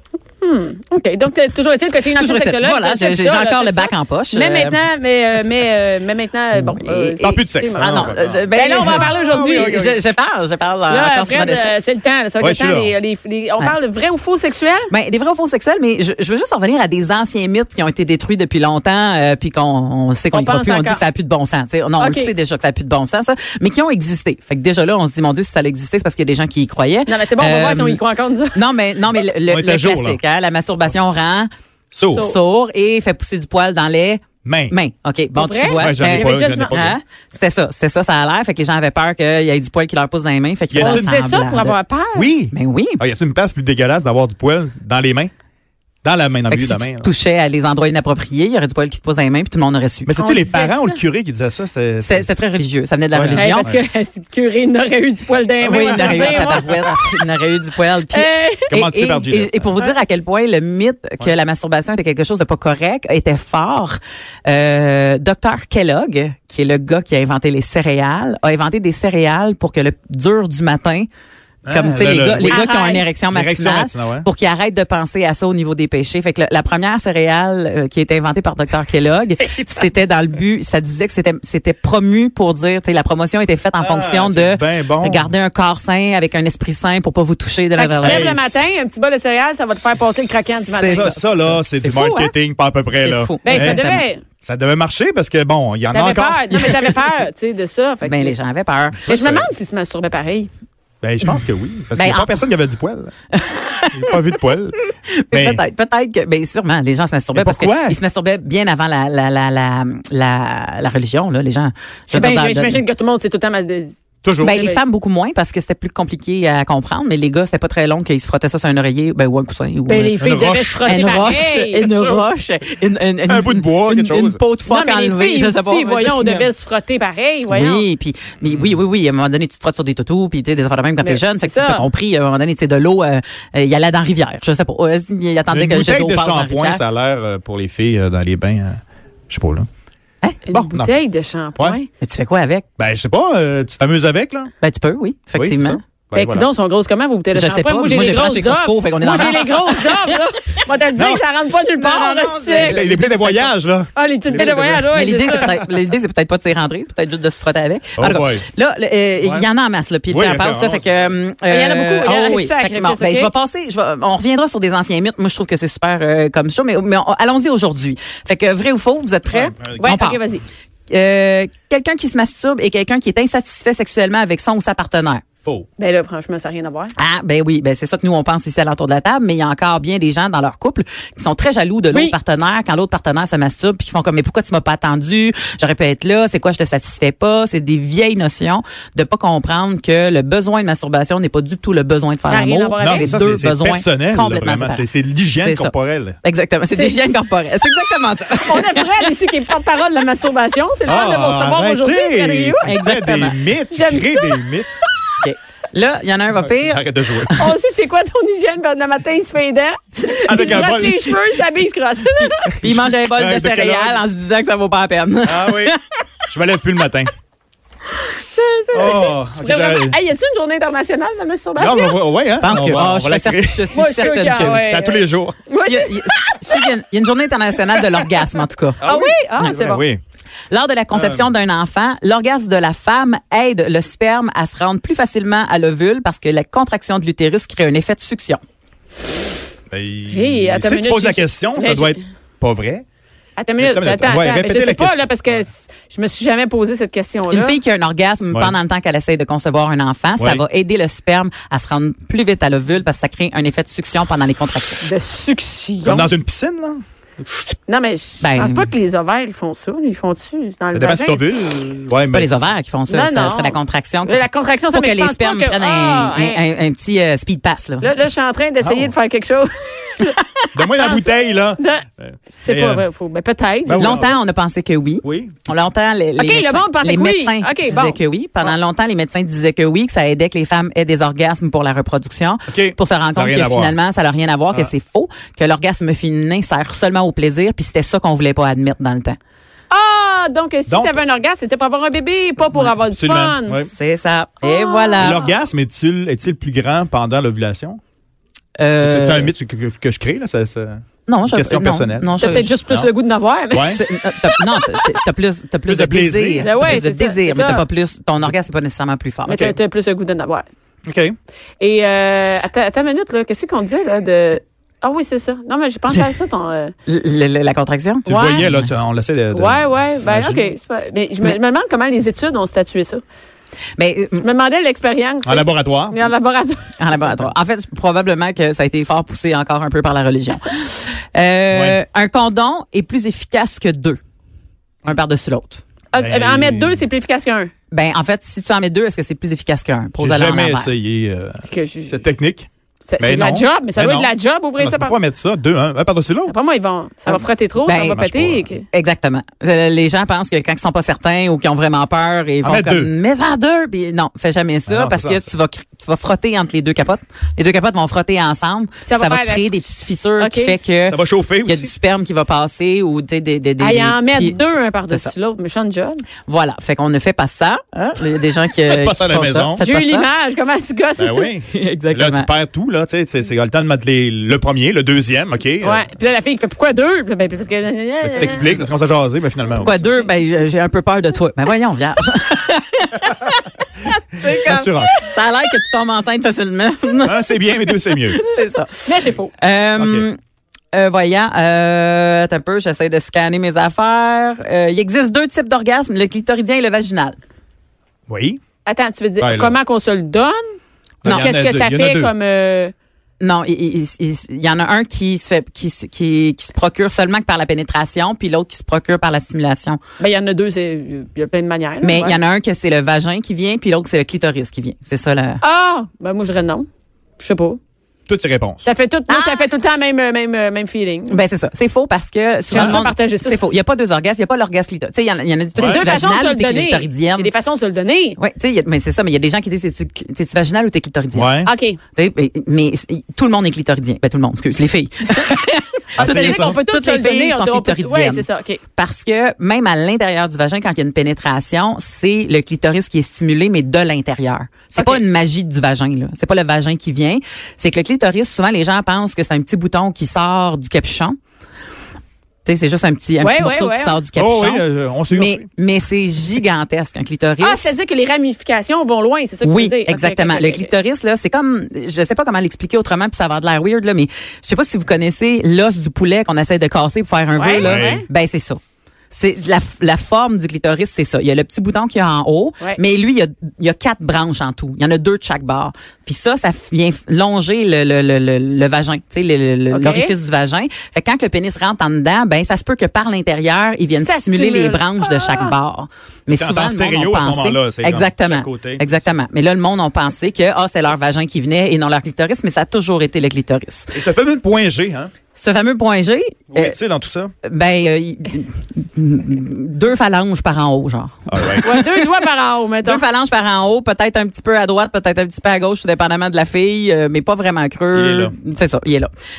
OK. Donc, t'as toujours été que t'es une ancienne Toujours cette- sexologue. voilà, t'as j'ai fait j'ai ça, encore t'as le fait bac ça. en poche. Mais euh, maintenant, mais, euh, mais, euh, mais maintenant, euh, bon. euh, et- Tant plus de sexe, Ah hein, non. on va euh, parler. Ben là, on va en parler aujourd'hui. oui, je, je parle, je parle en- Là, encore souvent Fred, de euh, sexe. c'est le temps. là, Ça va Ouais, être je le temps. suis des- les- les- On parle de vrai ou faux sexuel? Ben, des vrais ou faux sexuels, mais je, je veux juste en revenir à des anciens mythes qui ont été détruits depuis longtemps, euh, puis qu'on on sait qu'on On y croit pense plus, on dit encore. que ça a plus de bon sens. tu sais. Non, on Ok. le sait déjà que ça a plus de bon sens, ça, mais qui ont existé. Fait que déjà là, on se dit, mon Dieu, si ça a existé, c'est parce qu'il y a des gens qui y croyaient. Euh, Non, mais c'est bon, on va voir si on y croit encore, nous autres. Non, mais, non, mais le, le- On est à le jour, classique, hein, la masturbation rend Sourd. Sourd. sourd et fait pousser du poil dans les Main. mains. OK, bon, Pour tu vrai? vois. Ouais, j'en ai Ben, pas, il y avait j'en ai déjà pas du- vu. hein, c'était ça, c'était ça, ça a l'air. Fait que les gens avaient peur qu'il y ait du poil qui leur pousse dans les mains. Fait qu'ils Y On a-t-il faisaient une- sait ça semblant pour de- avoir peur. Oui. Mais oui. Ah, y a-t-il une place plus dégueulasse d'avoir du poil dans les mains? Dans la main, dans le Fait que si milieu de la tu main. là. touchais à les endroits inappropriés, il y aurait du poil qui te pose dans les mains, puis tout le monde aurait su. Ah Mais on c'était les disait parents ou ça. le curé qui disait ça? C'était. C'était c'était très religieux. Ça venait de la Ouais. Hey, religion. parce que si le curé n'aurait eu du poil d'un Oui, il n'aurait eu, tabarouette, il n'aurait eu du poil. Puis, Commandité et, par et, Gillette. et pour vous dire à quel point le mythe que la masturbation était quelque chose de pas correct était fort, euh, Dr Kellogg, qui est le gars qui a inventé les céréales, a inventé des céréales pour que le dur du matin, comme tu sais Ah, le- les, le- gars, les oui. gars qui ont Arrête. une érection L'érection matinale, matinale, ouais. pour qu'ils arrêtent de penser à ça au niveau des péchés. Fait que le- la première céréale euh, qui a été inventée par Dr Kellogg, c'était dans le but, ça disait que c'était c'était promu pour dire, tu sais, la promotion était faite en fonction de Ah, c'est ben bon. garder un corps sain avec un esprit sain pour pas vous toucher de la Fait que tu te lèves Hey, le matin, un petit bol de céréales, ça va te faire passer le craquant du matin. c'est ça, Ça, ça, là, c'est c'est du fou, hein? marketing, pas à peu près, C'est là. fou. Ben, ça Hein? devait. Ah, Ça devait marcher parce que, bon, il y en a T'avais encore. peur. Non, mais t'avais peur, tu sais, de ça. Fait que- Ben, les gens avaient peur. Mais je me demande s'ils se masturbaient pareil. Ben, je pense que oui. Parce Ben, qu'il n'y a en- pas personne qui avait du poil. J'ai pas vu de poil. Mais Peut-être, peut-être que, ben, sûrement, les gens se masturbaient Mais parce pourquoi? qu'ils se masturbaient bien avant la, la, la, la, la, la religion, là, les gens. Je veux Ben, dire, dans- J'imagine que tout le monde, c'est tout le temps. mas- des- toujours. ben, les femmes beaucoup moins parce que c'était plus compliqué à comprendre, mais les gars, c'était pas très long qu'ils se frottaient ça sur un oreiller, ben, ou un coussin, ou Ben, un- les filles devaient roche. se une frotter roche, pareil. une roche, une, une- une- Un bout de bois, une- quelque chose. Une peau de Non, phoque mais les enlevée, filles je sais pas. aussi, voyons, on Mais- devait se frotter pareil, voyons. Oui, puis mais oui, oui, oui. À un moment donné, tu te frottes sur des toutous, puis tu sais, des affaires de même quand Mais t'es jeune. Fait que c'est tu ça. t'as compris. À un moment donné, tu sais, de l'eau, euh, euh, il allait dans la rivière. Je sais pas. Euh, il attendait Une que le jet bouteille d'eau de passe dans la shampoing, rivière. ça a l'air euh, pour les filles euh, dans les bains. euh, je sais pas, là. Une Bon, non. bouteille de shampoing. Ouais. Mais tu fais quoi avec Ben, je sais pas, euh, tu t'amuses avec, là? Ben tu peux, oui, effectivement. Oui, c'est ça. Ben, Ben, écoute voilà. donc, sont grosses comment, vos bouteilles de Je sais shampoing? pas. Moi, j'ai Moi, les j'ai pas grosses chez Costco, d'hommes. fait qu'on est Moi, dans j'ai la les grosses d'hommes, là. Moi, t'as dit Non. que ça rentre pas nulle Non, part, non, là, non, c'est- c'est- Les, les plaies de voyage, là. Ah, les petites Les bouteilles de bouteilles de- voyage, ouais, Mais l'idée, c'est c'est ça. peut-être, l'idée, c'est peut-être pas de s'y rentrer, c'est peut-être juste de se frotter avec. Oh En tout cas, boy. là, le- euh, il Ouais. y en a en masse, là, puis le Oui, temps il y en a passe, là, en fait masse. que, euh, Il y en a beaucoup, il y en a oh des oui. sacrés, Fait que, bon, c'est ben, ok. je vais passer, je vais- on reviendra sur des anciens mythes. Moi, je trouve que c'est super, euh, comme show, mais, mais on- allons-y aujourd'hui. Fait que, vrai ou faux, vous êtes prêts? Ouais, ben, ouais, Ouais, On part. ok, vas-y. Euh, quelqu'un qui se masturbe et quelqu'un qui est insatisfait sexuellement avec son ou sa partenaire. Faux. Ben là, franchement, ça n'a rien à voir. Ah, ben oui, ben c'est ça que nous, on pense ici à l'entour de la table, mais il y a encore bien des gens dans leur couple qui sont très jaloux de l'autre Oui. partenaire quand l'autre partenaire se masturbe puis qui font comme, mais pourquoi tu m'as pas attendu? J'aurais pu être là, c'est quoi, je te satisfais pas? C'est des vieilles notions de pas comprendre que le besoin de masturbation n'est pas du tout le besoin de faire Ça a rien l'amour. à voir Non, avec. c'est ça, deux c'est c'est besoins personnel, là, complètement vraiment. C'est séparés. c'est l'hygiène C'est ça. corporelle. Exactement, c'est C'est- des hygiène corporelle. C'est exactement ça. On a Fred ici qui est porte-parole de Ah, la masturbation. C'est l'heure de mon savoir Ah, arrêtez! aujourd'hui, Fred Rioux. Tu fais des Exactement. mythes, tu J'aime crées ça. des mythes. OK. Là, il y en a un va pire. Arrête de jouer. On sait c'est quoi ton hygiène, ben, le matin, il se fait les dents. Avec il se un brosse bol. les cheveux, il s'habille, il se crosse. Puis il mange un bol de Arrête de céréales calories. en se disant que ça vaut pas la peine. Ah oui. Je me lève plus le matin. Oh, ok, Mais vraiment, j'arrête. hey, y a-t-il une journée internationale de la masturbation? Non, mais ouais, ouais, hein. Je pense On que, va- oh, on je, va la suis créer. cer- je suis Moi, je suis certaine sûr que qu'il y a- oui. C'est à tous les jours. Il y a- il y a- je sais qu'il y a une- il y a une journée internationale de l'orgasme, en tout cas. Ah oui? Ah, c'est Ouais, bon. Ben Oui. Lors de la Ah. conception d'un enfant, l'orgasme de la femme aide le sperme à se rendre plus facilement à l'ovule parce que la contraction de l'utérus crée un effet de succion. Ben, Hey, attends si une tu minute, poses la j'ai- question, mais ça doit j'ai- être pas vrai. Attends une minute, Attends une minute. attends, Ouais, attends. mais répétez je la sais pas, question. là, parce que c- je me suis jamais posé cette question-là. Une fille qui a un orgasme Ouais. pendant le temps qu'elle essaie de concevoir un enfant, ça Ouais. va aider le sperme à se rendre plus vite à l'ovule parce que ça crée un effet de succion pendant les contractions. de succion. Comme dans une piscine, là. Non, mais je Ben- pense pas que les ovaires, ils font ça. Ils font-tu dans Ça le dépend si vagin? t'ovules. C'est Ouais, mais- pas les ovaires qui font ça, Non, ça- non. c'est la contraction. Mais Euh, La contraction, ça Faut mais que je les pense pas spermes que- prennent un, Ah, hein. un- un- un petit euh, speed pass. Là. Là, là, je suis en train Oh. d'essayer de faire quelque chose. Donne-moi Ah, la bouteille, là. Non, C'est Et, pas euh, vrai. Faut, ben, peut-être. Ben oui. Longtemps, on a pensé que oui. Oui. Longtemps, les, les OK, le médecins, monde pensait les que oui. médecins OK, disaient bon. que oui. Pendant longtemps, les médecins disaient que oui, que ça aidait que les femmes aient des orgasmes pour la reproduction. OK. Pour se rendre Ça a compte rien que à voir. Ah. finalement, ça n'a rien à voir, que c'est faux, que l'orgasme féminin sert seulement au plaisir, puis c'était ça qu'on voulait pas admettre dans le temps. Ah, donc si Donc- t'avais un orgasme, c'était pour avoir un bébé, pas pour avoir du absolument, fun. ouais. C'est ça. Ah. Et voilà. L'orgasme est-il est-il plus grand pendant l'ovulation? Euh, C'est un mythe que, que- que je crée, là. Ça, ça- non, je, question non, personnelle. Non, je, T'as peut-être juste plus Non. le goût de n'avoir. Mais... Ouais. C'est- euh, t'as- non, t'as- t'as plus, t'as plus de plaisir, Ben t'as ouais, plus de c'est ça, désir, c'est mais t'as ça. pas plus. Ton orgasme n'est pas nécessairement plus fort. Mais t'as- t'as plus le goût de n'avoir. OK. Et euh, attends, attends une minute, là. Qu'est-ce qu'on disait, là, de... Ah oui, c'est ça. Non, mais j'ai pensé à ça, ton... euh, Le- le- la contraction. Tu le Ouais. voyais, là. tu- on l'essaie de. de- Ouais, ouais. Ben, OK. s'imaginer. c'est Pas... Mais je me, je me demande comment les études ont statué ça. Mais euh, Je me demandais l'expérience. En laboratoire. Mais en laboratoire. En laboratoire. En fait, probablement que ça a été fort poussé encore un peu par la religion. Euh, Ouais. Un condom est plus efficace que deux, un par-dessus l'autre. Ah, Ben, En mettre deux, c'est plus efficace qu'un. Ben, en fait, si tu en mets deux, est-ce que c'est plus efficace qu'un? J'ai Pose-la en jamais envers. essayé euh, Que je- cette technique. C'est Ben c'est de la non. job, mais ça Ben doit être de la job, On ne ouvrir ça peut par... pas Ah, mettre ça, deux, un, un par-dessus l'autre. Après moi, ils vont... Ça va frotter trop, Ben, ça va marche péter. pas, que- Exactement. Euh, Les gens pensent que quand ils sont pas certains ou qu'ils ont vraiment peur, ils En vont mets comme deux. mais en deux. Puis non, fais jamais ça Ah non, parce c'est que ça, ça. tu vas cr- tu vas frotter entre les deux capotes. Les deux capotes vont frotter ensemble. Ça Ça, va va, faire la- créer des petites fissures qui Ok. fait que Ça va chauffer il y a du aussi. sperme qui va passer ou tu sais, des des des. Ah, ils en des- puis- mettent deux, un C'est par-dessus l'autre. Méchant job. Voilà, fait qu'on ne fait pas ça. hein. Il y a des gens qui faites pas ça à la maison. J'ai eu l'image. Comment tu gosses? Ben oui. Exactement. Là, tu perds tout, là. Tu sais, c'est c'est le temps de mettre les- le premier, le deuxième, OK? euh, Ouais. Puis là, la fille qui fait pourquoi deux? Puis là, ben, parce Fait que que. Tu t'expliques, parce qu'on s'est jasé, mais finalement. Pourquoi oui, deux? Ben, euh, j'ai un peu peur de toi. Ben, voyons, viens. c'est c'est rassurant. Ça a l'air que tu tombes enceinte facilement. Un, c'est bien, mais deux, c'est mieux. c'est ça. Mais c'est faux. Euh, euh, voyons, euh, t'as peu, j'essaie de scanner mes affaires. Euh, il existe deux types d'orgasmes, le clitoridien et le vaginal. Oui. Attends, tu veux dire Ben, là. comment qu'on se le donne? Non, il y en Qu'est-ce a que deux, ça il y en a fait deux. comme. euh, Non, il, il- il- il y en a un qui se fait, qui, se- qui, qui se procure seulement que par la pénétration, puis l'autre qui se procure par la stimulation. Ben, il y en a deux, c'est- il y a plein de manières. là, Mais il ouais. y en a un que c'est le vagin qui vient, puis l'autre c'est le clitoris qui vient. C'est ça le. Ah! Ben, moi, je dirais non. Je sais pas. Toutes ces réponses. Ça fait tout, moi, Ah! ça fait tout le temps même, euh, même, euh, même feeling. Ben c'est ça, c'est faux parce que souvent J'aime le ça monde- partager ça. C'est faux, il y a pas deux orgasmes, il y a pas l'orgasme clitoris. Tu sais, il y en a, il y en a Il y a t'es-tu deux façons de se vaginale le ou t'es donner. Il y a clitoridienne. des façons de se le donner. Ouais, tu sais, il y a- mais c'est ça, mais il y a des gens qui disent c'est tu c'est vaginal ou t'es clitoridienne. Ouais. OK. Ah, Tu sais, Mais, mais c'est- tout le monde est clitoridien. Ben, tout le monde, excuse, les filles. Ah, C'est c'est vrai ça. qu'on peut toutes Toutes se les le filles donner. sont Oui, clitoridiennes. c'est ça. OK. Parce que même à l'intérieur du vagin, quand il y a une pénétration, c'est le clitoris qui est stimulé, mais de l'intérieur. C'est Ok. pas une magie du vagin, là. C'est pas le vagin qui vient. C'est que le clitoris, souvent, les gens pensent que c'est un petit bouton qui sort du capuchon. Tu sais, c'est juste un petit, un Ouais, petit ouais, morceau ouais. qui sort du Oh, capuchon. oui, euh, on suit, on mais, suit. mais c'est gigantesque, un clitoris. Ah, c'est-à-dire que les ramifications vont loin, c'est ça que Oui, tu veux dire. OK, exactement. OK, Le OK, OK. clitoris, là, c'est comme, je sais pas comment l'expliquer autrement, puis ça va avoir de l'air weird, là, mais je sais pas si vous connaissez l'os du poulet qu'on essaie de casser pour faire un Ouais, vœu, là. ouais. Ben, c'est ça. C'est la, la forme du clitoris, c'est ça. Il y a le petit bouton qu'il y a en haut, Ouais. mais lui, il y, a, il y a quatre branches en tout. Il y en a deux de chaque bord. Puis ça, ça vient longer le, le, le, le, le vagin, tu sais, le- le- OK. l'orifice du vagin. Fait que quand le pénis rentre en dedans, ben ça se peut que par l'intérieur, il vienne Ça stimuler les stimule. Ah! branches de chaque bord. Mais Dans- souvent, dans le monde stéréo, ont à ce pensé- moment-là, c'est comme exactement, chaque côté. exactement. Mais là, le monde a pensé que ah, c'est leur vagin qui venait et non leur clitoris, mais ça a toujours été le clitoris. Et ce fameux point G, hein? Ce fameux point G, Où euh, est-il dans tout ça? ben euh, il- deux phalanges par en haut, genre. All right. Ouais, deux doigts par en haut, mettons. Deux phalanges par en haut, peut-être un petit peu à droite, peut-être un petit peu à gauche, tout dépendamment de la fille, euh, mais pas vraiment Il est là. creux. C'est ça, il est là.